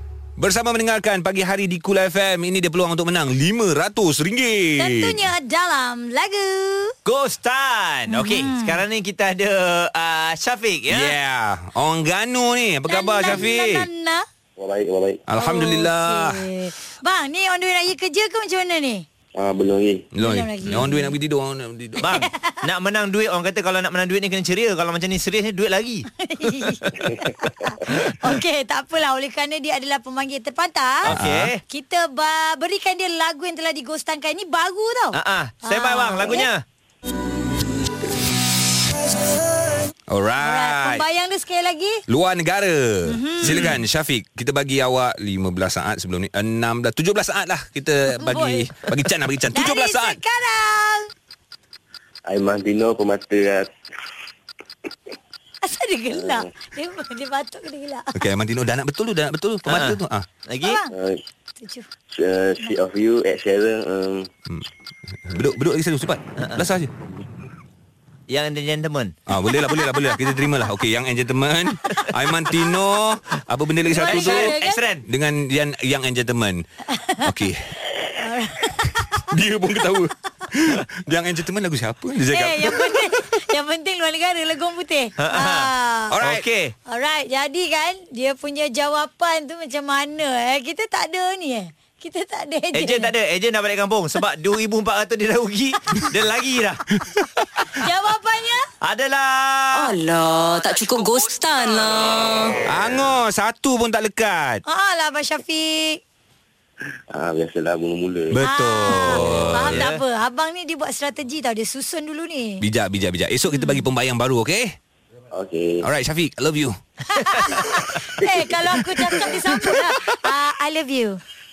Bersama mendengarkan pagi hari di Kul FM ini dia peluang untuk menang RM500. Tentunya dalam lagu Ghost Time Okey, Mhm. sekarang ni kita ada uh, Syafiq ya Yeah. Orang Ganu ni. Apa khabar Na, na, Syafiq? Ah. na, na, na. Wah, baik, wah, baik. Oh, Alhamdulillah. Okey. Bang ni on the way raya kerja ke macam mana ni? Ah, belum lagi. Loh, Belum lagi. orang duit nak pergi tidur, orang nak pergi tidur. Bang, nak menang duit Orang kata kalau nak menang duit ni kena ceria Kalau macam ni serius ni duit lagi Okey, tak apalah oleh kerana dia adalah pemanggil terpantas. ah, Okey. Kita ba- berikan dia lagu yang telah digostankan ini baru tau. Ah, ah, Saya bye bang lagunya Ah. Alright, Alright. Pembayang dia sekali lagi. Luar negara. Mm-hmm. Silakan Syafiq, kita bagi awak 15 saat sebelum ni. 16 17 saat lah kita bagi bagi Chan lah, bagi Chan. 17 Dari saat. sekarang. I'm Martino, pemata ras. Asal dia gelak? Dia, dia batuk ke dia gelak? Okey, Mantino dah nak betul tu, dah nak betul tu. Pemata Ah, ah. tu. Ah. Lagi Bang, Uh, tujuh. uh, Shit of You, Ed Sheeran. Um, Beduk beduk lagi satu cepat. Belasah je. Yang The Gentleman Ah, boleh lah, boleh lah, boleh lah. Kita terima lah. Okey, yang and gentleman, Aiman Tino, apa benda lagi satu tu? Boleh, kan? X-Ren Dengan yang yang and gentleman. Okey. Dia pun ketawa. yang and gentleman lagu siapa? Dia cakap. Eh, yang penting, yang penting luar negara legong putih. Ah. ha. Alright. Ha, Okey Alright, jadi kan dia punya jawapan tu macam mana eh? Kita tak ada ni eh. Kita tak ada Eh, ejen. Ejen tak ada Ejen dah balik kampung Sebab 2,400 dia dah rugi Dia lagi dah Jawapannya? Adalah Alah, tak cukup ghostan lah. Angor Oh, satu pun tak lekat. Ah lah Abang Syafiq. ah, biasalah, mula-mula. Betul. Ah. Ya. Faham tak apa? Abang ni dia buat strategi tau. Dia susun dulu ni. Bijak, bijak, bijak. Esok kita bagi pembayang baru, okey? Okay. Alright, Syafiq. I love you. eh, kalau aku cakap dia sambut lah. Ah, I love you.